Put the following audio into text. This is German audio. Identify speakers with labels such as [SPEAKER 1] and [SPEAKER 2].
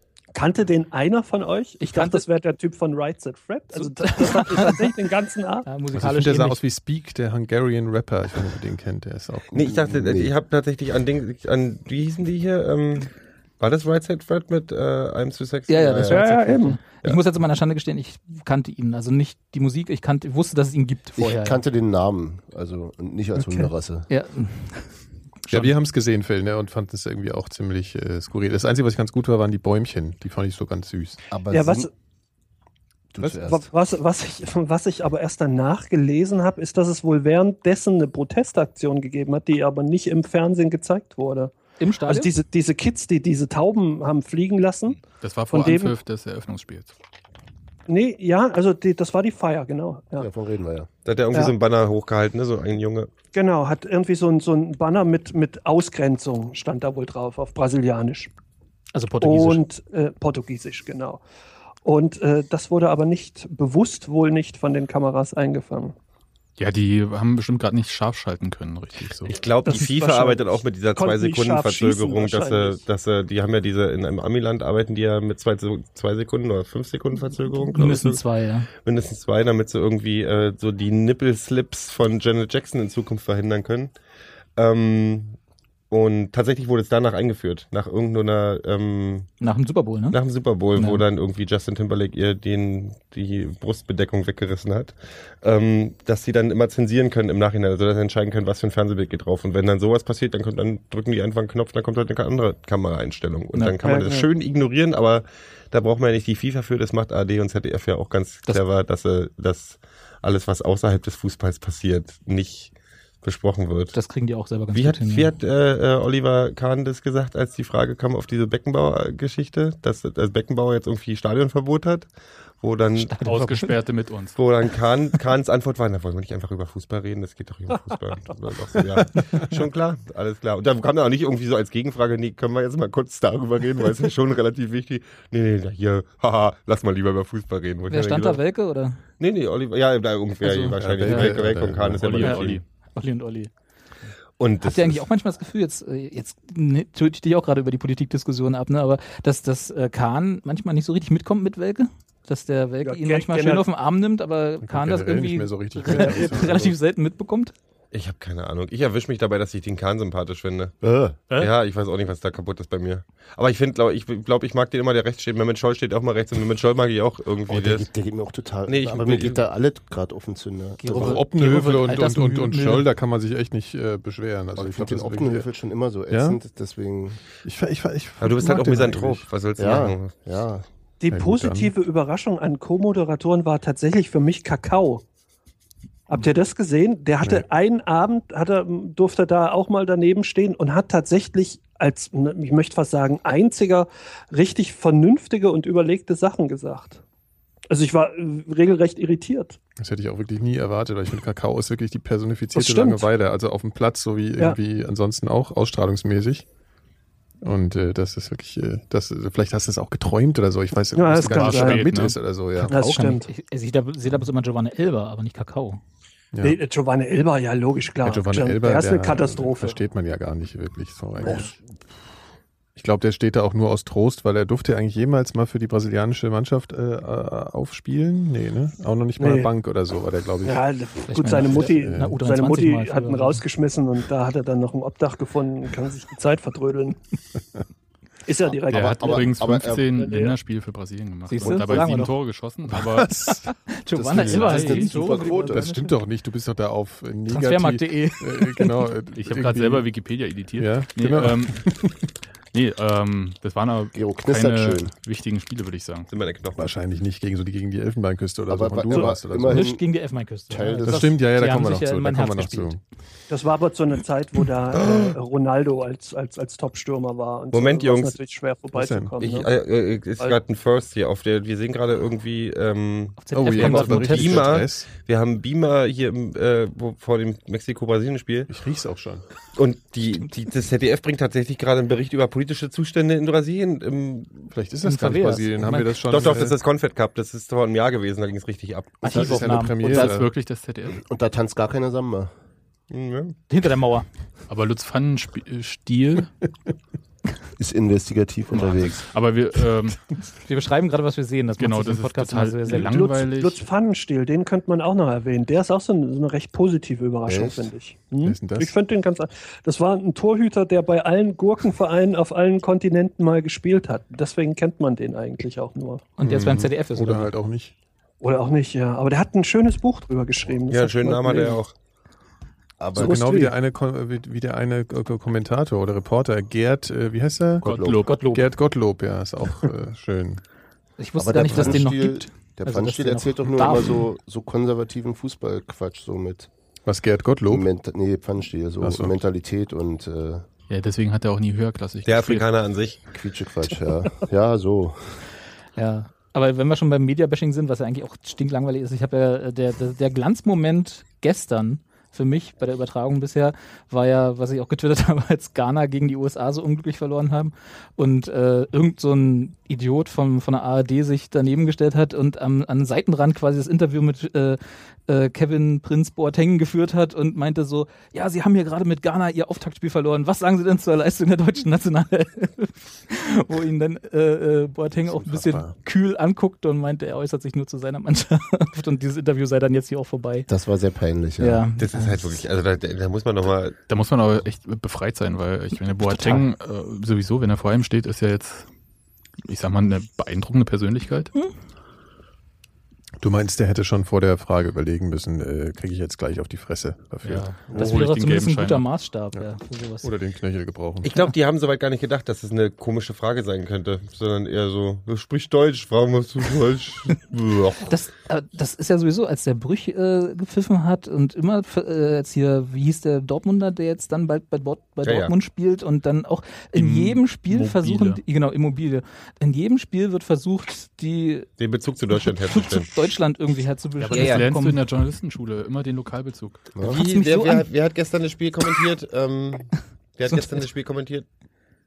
[SPEAKER 1] Kannte den einer von euch? Ich dachte,
[SPEAKER 2] kannte-
[SPEAKER 1] das wäre der Typ von Right Said Fred. Also das, das hat mich tatsächlich den ganzen Abend.
[SPEAKER 2] Ja,
[SPEAKER 3] Also ich
[SPEAKER 2] musikalisch
[SPEAKER 3] finde, der sah
[SPEAKER 2] ähnlich.
[SPEAKER 3] aus wie Speak, der Hungarian Rapper. Ich weiß nicht, ob ihr den kennt, der ist auch gut.
[SPEAKER 4] Nee, ich dachte,
[SPEAKER 5] Nee.
[SPEAKER 4] ich habe tatsächlich an Ding, an, wie hießen die hier? Ähm, war das Right Side Fred mit äh, I'm Too Sexy?
[SPEAKER 2] Ja, ja, das war
[SPEAKER 1] Ja, ja, eben.
[SPEAKER 2] Ich muss jetzt zu meiner Schande gestehen, ich kannte ihn. Also nicht die Musik, ich kannte, wusste, dass es ihn gibt vorher.
[SPEAKER 5] Ich kannte den Namen, also und nicht als Hunderasse.
[SPEAKER 2] ja.
[SPEAKER 3] ja, wir haben es gesehen, Phil, ne, und fanden es irgendwie auch ziemlich äh, skurril. Das Einzige, was ich ganz gut war, waren die Bäumchen. Die fand ich so ganz süß.
[SPEAKER 5] Aber
[SPEAKER 1] Ja, was,
[SPEAKER 5] sind- du
[SPEAKER 3] was-
[SPEAKER 5] zuerst.
[SPEAKER 1] was, was, was, ich, was ich aber erst danach gelesen habe, ist, dass es wohl währenddessen eine Protestaktion gegeben hat, die aber nicht im Fernsehen gezeigt wurde.
[SPEAKER 2] Im Stadion.
[SPEAKER 1] Also diese, diese Kids, die diese Tauben haben fliegen lassen.
[SPEAKER 6] Das war vor
[SPEAKER 1] Von dem-
[SPEAKER 6] Anpfiff des Eröffnungsspiels.
[SPEAKER 1] Nee, ja, also die, das war die Feier, genau. Ja.
[SPEAKER 5] Davon reden wir ja.
[SPEAKER 4] Da hat er irgendwie
[SPEAKER 1] Ja.
[SPEAKER 4] so einen Banner hochgehalten, ne? so ein Junge.
[SPEAKER 1] Genau, hat irgendwie so ein, so ein Banner mit, mit Ausgrenzung, stand da wohl drauf, auf Brasilianisch.
[SPEAKER 2] also Portugiesisch.
[SPEAKER 1] Und äh, Portugiesisch, genau. Und äh, das wurde aber nicht bewusst wohl nicht von den Kameras eingefangen.
[SPEAKER 6] Ja, die haben bestimmt gerade nicht scharf schalten können, richtig so.
[SPEAKER 4] Ich glaube, die
[SPEAKER 1] Das ist
[SPEAKER 4] FIFA
[SPEAKER 1] wahrscheinlich-
[SPEAKER 4] arbeitet auch mit dieser zwei
[SPEAKER 1] konnten nicht
[SPEAKER 4] Sekunden
[SPEAKER 1] scharf
[SPEAKER 4] Verzögerung,
[SPEAKER 1] schießen
[SPEAKER 4] dass sie,
[SPEAKER 1] wahrscheinlich.
[SPEAKER 4] dass sie, die haben ja diese in einem Amiland arbeiten die ja mit zwei, Se- zwei Sekunden oder fünf Sekunden Verzögerung, glaub
[SPEAKER 2] Mindestens
[SPEAKER 4] ich,
[SPEAKER 2] zwei, ja.
[SPEAKER 4] so, mindestens zwei, damit sie irgendwie äh, so die Nippelslips von Janet Jackson in Zukunft verhindern können. Ähm, Und tatsächlich wurde es danach eingeführt, nach irgendeiner, ähm,
[SPEAKER 2] Nach dem Super Bowl, ne?
[SPEAKER 4] nach dem Super Bowl, wo
[SPEAKER 2] Ja.
[SPEAKER 4] dann irgendwie Justin Timberlake ihr den, die Brustbedeckung weggerissen hat, ähm, dass sie dann immer zensieren können im Nachhinein, also dass sie entscheiden können, was für ein Fernsehbild geht drauf. Und wenn dann sowas passiert, dann, kommt, dann drücken die einfach einen Knopf, dann kommt halt eine andere Kameraeinstellung. Und
[SPEAKER 2] Ja.
[SPEAKER 4] dann kann man
[SPEAKER 1] Ja,
[SPEAKER 4] das
[SPEAKER 1] ja.
[SPEAKER 4] schön ignorieren, aber da braucht man ja nicht die FIFA für, das macht AD und ZDF ja auch ganz
[SPEAKER 2] Das-
[SPEAKER 4] clever, dass, sie- dass alles, was außerhalb des Fußballs passiert, nicht besprochen wird.
[SPEAKER 2] Das kriegen die auch selber ganz
[SPEAKER 4] Wie
[SPEAKER 2] gut
[SPEAKER 4] hat,
[SPEAKER 2] hin.
[SPEAKER 4] wie hat äh, äh, Oliver Kahn das gesagt, als die Frage kam auf diese Beckenbauer-Geschichte, dass, dass Beckenbauer jetzt irgendwie Stadionverbot hat, wo dann,
[SPEAKER 6] Ausgesperrte mit uns.
[SPEAKER 4] wo dann Kahn, Kahns Antwort war, da wollen wir nicht einfach über Fußball reden, das geht doch über Fußball. Und dann auch so, ja, schon klar, alles klar. Und dann kam dann auch nicht irgendwie so als Gegenfrage, nee, können wir jetzt mal kurz darüber reden, weil es ist schon relativ wichtig. Nee, nee, na hier, haha, lass mal lieber über Fußball reden. Wo ich
[SPEAKER 2] Wer
[SPEAKER 4] dann
[SPEAKER 2] stand da,
[SPEAKER 4] gesagt-
[SPEAKER 2] Welke oder
[SPEAKER 4] Nee, nee, Oliver, ja, da irgendwer
[SPEAKER 2] Also,
[SPEAKER 4] wahrscheinlich.
[SPEAKER 3] ja,
[SPEAKER 4] Welke,
[SPEAKER 3] Welke,
[SPEAKER 4] Welke und Kahn ist ja
[SPEAKER 6] Olli,
[SPEAKER 4] bei
[SPEAKER 6] ja,
[SPEAKER 4] dem
[SPEAKER 6] Olli.
[SPEAKER 4] Team.
[SPEAKER 2] Olli und Olli?
[SPEAKER 4] Und das
[SPEAKER 2] Habt ihr eigentlich
[SPEAKER 4] ist-
[SPEAKER 2] auch manchmal das Gefühl, jetzt, äh, jetzt ne, töte ich dich auch gerade über die Politikdiskussion ab, ne? aber dass, dass äh, Kahn manchmal nicht so richtig mitkommt mit Welke? Dass der Welke
[SPEAKER 1] Ja,
[SPEAKER 2] ihn
[SPEAKER 1] gen-
[SPEAKER 2] manchmal schön
[SPEAKER 1] generell-
[SPEAKER 2] auf den Arm nimmt, aber Kahn das
[SPEAKER 3] generell
[SPEAKER 2] irgendwie
[SPEAKER 3] nicht mehr so richtig mit.
[SPEAKER 2] relativ selten mitbekommt?
[SPEAKER 4] Ich habe keine Ahnung. Ich erwische mich dabei, dass ich den Kahn sympathisch finde. Ja, ich weiß auch nicht, was da kaputt ist bei mir. Aber ich finde, glaube ich, glaub, ich mag den immer, der rechts steht. Mehmet Scholl steht auch mal rechts und Mehmet Scholl mag ich auch irgendwie.
[SPEAKER 5] Oh, der,
[SPEAKER 4] das.
[SPEAKER 5] geht, der geht mir auch total.
[SPEAKER 4] Nee, ich-
[SPEAKER 5] aber mir
[SPEAKER 4] nee.
[SPEAKER 5] geht da alle gerade auf den Zünder.
[SPEAKER 2] Gero-
[SPEAKER 5] Also,
[SPEAKER 3] Oppenhövel und, und, und, und
[SPEAKER 2] Altersmüde.
[SPEAKER 3] Scholl, da kann man sich echt nicht äh, beschweren. Also
[SPEAKER 5] ich
[SPEAKER 3] ich
[SPEAKER 5] finde den
[SPEAKER 3] glaub, das ist wirklich- äh,
[SPEAKER 5] Oppenhövel schon immer so
[SPEAKER 3] Ja?
[SPEAKER 5] ätzend, deswegen.
[SPEAKER 3] Ich, ich, ich, ich
[SPEAKER 4] Aber du bist
[SPEAKER 3] mag
[SPEAKER 4] halt auch
[SPEAKER 3] den
[SPEAKER 4] Misanthrop.
[SPEAKER 3] eigentlich.
[SPEAKER 4] Was sollst du
[SPEAKER 5] Ja,
[SPEAKER 4] machen?
[SPEAKER 5] ja.
[SPEAKER 1] Die
[SPEAKER 3] Na gut,
[SPEAKER 1] positive Überraschung an Co-Moderatoren war tatsächlich für mich Kakao. Habt ihr das gesehen? Der hatte einen Abend, hat er, durfte er da auch mal daneben stehen und hat tatsächlich als, ne, ich möchte fast sagen, einziger richtig vernünftige und überlegte Sachen gesagt. Also ich war äh, regelrecht irritiert.
[SPEAKER 3] Das hätte ich auch wirklich nie erwartet, weil ich finde, Kakao ist wirklich die personifizierte
[SPEAKER 1] Das stimmt.
[SPEAKER 3] Langeweile. Also auf dem Platz, so wie
[SPEAKER 1] Ja.
[SPEAKER 3] irgendwie ansonsten auch ausstrahlungsmäßig. Und äh, das ist wirklich, äh, das, vielleicht hast du es auch geträumt oder so. Ich weiß
[SPEAKER 1] Ja, das
[SPEAKER 3] wusste gar
[SPEAKER 1] kann
[SPEAKER 3] nicht, wer da
[SPEAKER 6] sein.
[SPEAKER 3] mit
[SPEAKER 6] Ne?
[SPEAKER 3] ist oder so, ja.
[SPEAKER 1] Das
[SPEAKER 2] Kakao kann
[SPEAKER 1] stimmt.
[SPEAKER 2] Ich, ich, also ich da- sehe da bloß immer Giovanni Elber, aber nicht Kakao.
[SPEAKER 3] Ja.
[SPEAKER 1] Nee, Giovanni Elber, ja, logisch, klar.
[SPEAKER 3] Ja, Giovanni
[SPEAKER 1] Stimmt.
[SPEAKER 3] Elber,
[SPEAKER 1] der ist eine
[SPEAKER 3] der-
[SPEAKER 1] Katastrophe.
[SPEAKER 3] Versteht man ja gar nicht wirklich so eigentlich. Ich glaube, der steht da auch nur aus Trost, weil er durfte eigentlich jemals mal für die brasilianische Mannschaft äh, äh, aufspielen. Nee, ne? Auch noch nicht mal
[SPEAKER 1] Nee.
[SPEAKER 3] eine Bank oder so war der, glaube ich.
[SPEAKER 1] Ja, gut,
[SPEAKER 2] mal
[SPEAKER 1] seine
[SPEAKER 2] nach-
[SPEAKER 1] Mutti,
[SPEAKER 2] nach U23
[SPEAKER 1] seine Mutti
[SPEAKER 2] mal
[SPEAKER 1] hat ihn
[SPEAKER 2] früher.
[SPEAKER 1] rausgeschmissen und da hat er dann noch ein Obdach gefunden, kann sich die Zeit vertrödeln. Ist ja direkt.
[SPEAKER 6] Der hat
[SPEAKER 5] aber-
[SPEAKER 6] übrigens
[SPEAKER 5] aber er-
[SPEAKER 6] 15
[SPEAKER 1] Ja.
[SPEAKER 6] Länderspiele für Brasilien gemacht
[SPEAKER 2] Siehst du?
[SPEAKER 6] und dabei
[SPEAKER 2] Sagen wir
[SPEAKER 6] sieben
[SPEAKER 2] doch.
[SPEAKER 6] Tore geschossen. Aber
[SPEAKER 2] Giovanni
[SPEAKER 6] ist-
[SPEAKER 2] Elber
[SPEAKER 6] das
[SPEAKER 2] heißt
[SPEAKER 6] ist eine
[SPEAKER 2] die.
[SPEAKER 5] super Quote.
[SPEAKER 3] Das stimmt doch nicht. Du bist doch da auf äh, negativ.
[SPEAKER 2] Transfermarkt.de.
[SPEAKER 3] Äh, genau. äh,
[SPEAKER 6] ich habe
[SPEAKER 3] irgendwie-
[SPEAKER 6] gerade selber Wikipedia editiert.
[SPEAKER 3] Ja,
[SPEAKER 6] nee,
[SPEAKER 3] genau.
[SPEAKER 6] ähm, nee ähm, das waren aber
[SPEAKER 5] Gero knistert
[SPEAKER 6] keine
[SPEAKER 5] schön.
[SPEAKER 6] wichtigen Spiele, würde ich sagen.
[SPEAKER 4] Sind meine Knochen.
[SPEAKER 3] Wahrscheinlich nicht gegen so die gegen die Elfenbeinküste oder
[SPEAKER 5] Aber
[SPEAKER 3] so
[SPEAKER 5] wa-
[SPEAKER 3] Honduras
[SPEAKER 5] aber
[SPEAKER 3] oder
[SPEAKER 5] immerhin-
[SPEAKER 3] so.
[SPEAKER 2] Nicht gegen die Elfenbeinküste.
[SPEAKER 5] Teil des-
[SPEAKER 3] Das stimmt, ja, ja, da
[SPEAKER 2] Die
[SPEAKER 3] kommen wir
[SPEAKER 2] haben
[SPEAKER 3] noch
[SPEAKER 2] sich ja
[SPEAKER 3] zu.
[SPEAKER 2] in
[SPEAKER 3] Da
[SPEAKER 2] mein
[SPEAKER 3] kommen wir noch
[SPEAKER 2] Herz
[SPEAKER 3] zu.
[SPEAKER 2] gespielt.
[SPEAKER 1] Das war aber zu einer Zeit, wo da äh, Ronaldo als, als, als Top-Stürmer war. Und
[SPEAKER 4] Moment,
[SPEAKER 1] so, war's
[SPEAKER 4] Jungs.
[SPEAKER 1] natürlich schwer
[SPEAKER 4] Ich,
[SPEAKER 1] vorbeizukommen. ne?
[SPEAKER 4] äh, äh, ist gerade ein First hier auf der. Wir sehen gerade irgendwie. Ähm,
[SPEAKER 2] Auf
[SPEAKER 3] Oh,
[SPEAKER 2] ZDF
[SPEAKER 3] ja,
[SPEAKER 2] kommt
[SPEAKER 4] aber
[SPEAKER 3] das
[SPEAKER 2] gerade
[SPEAKER 3] war
[SPEAKER 2] ein
[SPEAKER 4] mit
[SPEAKER 3] richtig
[SPEAKER 2] Test.
[SPEAKER 4] Beamer.
[SPEAKER 3] Stress.
[SPEAKER 4] wir haben Beamer hier im, äh, wo, vor dem Mexiko-Brasilien-Spiel.
[SPEAKER 3] Ich riech's auch schon.
[SPEAKER 4] Und die, die, das ZDF bringt tatsächlich gerade einen Bericht über politische Zustände in Brasilien. Im,
[SPEAKER 3] Vielleicht ist das
[SPEAKER 2] In
[SPEAKER 3] gar nicht
[SPEAKER 2] Favelas.
[SPEAKER 3] Brasilien.
[SPEAKER 2] Ich
[SPEAKER 3] Haben
[SPEAKER 2] mein-
[SPEAKER 3] wir das schon?
[SPEAKER 4] doch, doch,
[SPEAKER 3] äh,
[SPEAKER 4] das ist das Confed Cup. Das ist vor einem Jahr gewesen. Da ging es richtig ab.
[SPEAKER 3] das ist ja eine
[SPEAKER 2] Archivaufnahmen.
[SPEAKER 3] Premiere.
[SPEAKER 6] Und das ist wirklich das ZDF.
[SPEAKER 5] Und da tanzt gar keiner Samba.
[SPEAKER 4] Hm, ja.
[SPEAKER 2] Hinter der Mauer.
[SPEAKER 6] Aber Lutz äh, Pfannenstiel,
[SPEAKER 5] Ist investigativ unterwegs.
[SPEAKER 6] aber wir, ähm,
[SPEAKER 2] Wir beschreiben gerade, was wir sehen. Das
[SPEAKER 6] genau,
[SPEAKER 2] macht sich
[SPEAKER 6] das
[SPEAKER 2] im
[SPEAKER 6] ist
[SPEAKER 2] Podcast
[SPEAKER 6] total
[SPEAKER 2] immer sehr, sehr lang.
[SPEAKER 6] langweilig.
[SPEAKER 1] Lutz Pfannenstiel, den könnte man auch noch erwähnen. Der ist auch so eine, so eine recht positive Überraschung,
[SPEAKER 5] Echt?
[SPEAKER 1] finde ich. Hm?
[SPEAKER 3] Wer ist denn das?
[SPEAKER 1] Ich finde den ganz. Das war ein Torhüter, der bei allen Gurkenvereinen auf allen Kontinenten mal gespielt hat. Deswegen kennt man den eigentlich auch nur.
[SPEAKER 2] Und jetzt beim ZDF ist
[SPEAKER 3] Oder
[SPEAKER 2] oder?
[SPEAKER 3] halt auch nicht.
[SPEAKER 1] Oder auch nicht, ja. Aber der hat ein schönes Buch drüber geschrieben. Das
[SPEAKER 4] Ja,
[SPEAKER 1] hab
[SPEAKER 4] einen
[SPEAKER 1] ich
[SPEAKER 4] schönen
[SPEAKER 1] mal
[SPEAKER 4] Namen hat er
[SPEAKER 1] gelesen.
[SPEAKER 4] auch.
[SPEAKER 5] Aber
[SPEAKER 1] So ist
[SPEAKER 3] Genau wie
[SPEAKER 1] wie.
[SPEAKER 3] der eine, Ko- wie wie der eine äh, Ko- Ko- Kommentator oder Reporter, Gerd, äh, wie heißt er?
[SPEAKER 6] Gottlob.
[SPEAKER 2] Gottlob.
[SPEAKER 3] Gerd Gottlob, ja, ist auch äh, schön.
[SPEAKER 2] Ich wusste
[SPEAKER 5] aber der
[SPEAKER 2] gar nicht, dass es den noch
[SPEAKER 5] Pfannenstiel-
[SPEAKER 2] gibt.
[SPEAKER 5] Der
[SPEAKER 2] Also,
[SPEAKER 5] Pfannenstiel
[SPEAKER 2] dass der
[SPEAKER 5] erzählt
[SPEAKER 2] noch
[SPEAKER 5] doch nur
[SPEAKER 2] darf.
[SPEAKER 5] immer so, so konservativen Fußballquatsch, so mit
[SPEAKER 3] Was Gerd Gottlob?
[SPEAKER 5] Menta nee, Pfannenstiel, so
[SPEAKER 3] Ach so.
[SPEAKER 5] Mentalität und äh,
[SPEAKER 6] Ja, deswegen hat er auch nie höherklassig
[SPEAKER 4] Der
[SPEAKER 6] gespielt.
[SPEAKER 4] Afrikaner an sich.
[SPEAKER 5] Quietschequatsch, ja. Ja, so.
[SPEAKER 2] Ja. Aber wenn wir schon beim Mediabashing sind, was ja eigentlich auch stinklangweilig ist, ich habe ja, äh, der, der, der Glanzmoment gestern für mich bei der Übertragung bisher war ja, was ich auch getwittert habe, als Ghana gegen die USA so unglücklich verloren haben und äh, irgend so ein Idiot vom, von der ARD sich daneben gestellt hat und am, an den Seitenrand quasi das Interview mit äh, äh, Kevin Prinz Boateng geführt hat und meinte so, ja, sie haben hier gerade mit Ghana ihr Auftaktspiel verloren. Was sagen sie denn zur Leistung der deutschen Nationalelf? Wo ihn dann äh, äh, Boateng auch ein bisschen
[SPEAKER 5] unfassbar.
[SPEAKER 2] kühl anguckte und meinte, er äußert sich nur zu seiner Mannschaft und dieses Interview sei dann jetzt hier auch vorbei.
[SPEAKER 5] Das war sehr peinlich, ja.
[SPEAKER 2] Ja,
[SPEAKER 4] Das ist halt wirklich, also da, da muss man nochmal,
[SPEAKER 6] Da muss man aber echt befreit sein, weil ich meine, Boateng äh, sowieso, wenn er vor einem steht, ist ja jetzt, ich sag mal, eine beeindruckende Persönlichkeit.
[SPEAKER 2] Mhm.
[SPEAKER 3] Du meinst, der hätte schon vor der Frage überlegen müssen, äh, kriege ich jetzt gleich auf die Fresse dafür.
[SPEAKER 2] das
[SPEAKER 6] Wo hol
[SPEAKER 2] wäre
[SPEAKER 6] oh, ich den gelben
[SPEAKER 2] zumindest ein
[SPEAKER 6] Schein
[SPEAKER 2] guter
[SPEAKER 6] ab?
[SPEAKER 2] Maßstab ja. für sowas.
[SPEAKER 3] Oder den Knöchel gebrauchen.
[SPEAKER 4] ich glaube, die haben soweit gar nicht gedacht, dass das eine komische Frage sein könnte, sondern eher so, sprich Deutsch, warum hast du Deutsch? Boah.
[SPEAKER 2] Das, äh, das ist ja sowieso, als der Brüch äh, gepfiffen hat und immer f- äh, als hier, wie hieß der Dortmunder, der jetzt dann bald bei, Bord, bei
[SPEAKER 4] Ja, ja.
[SPEAKER 2] Dortmund spielt und dann auch in
[SPEAKER 6] Im-
[SPEAKER 2] jedem Spiel
[SPEAKER 6] Mobile.
[SPEAKER 2] versuchen, die- genau, Immobilie, in jedem Spiel wird versucht, die
[SPEAKER 4] Den Bezug zu Deutschland
[SPEAKER 2] Bezug zu
[SPEAKER 4] herzustellen.
[SPEAKER 2] Deutschland irgendwie herzustellen.
[SPEAKER 6] Aber das lernst du in der Journalistenschule, immer den Lokalbezug.
[SPEAKER 2] Macht's mich
[SPEAKER 4] wer,
[SPEAKER 2] so
[SPEAKER 4] wer,
[SPEAKER 2] an.
[SPEAKER 4] hat, wer hat gestern das Spiel kommentiert? Ähm, wer hat gestern das Spiel kommentiert?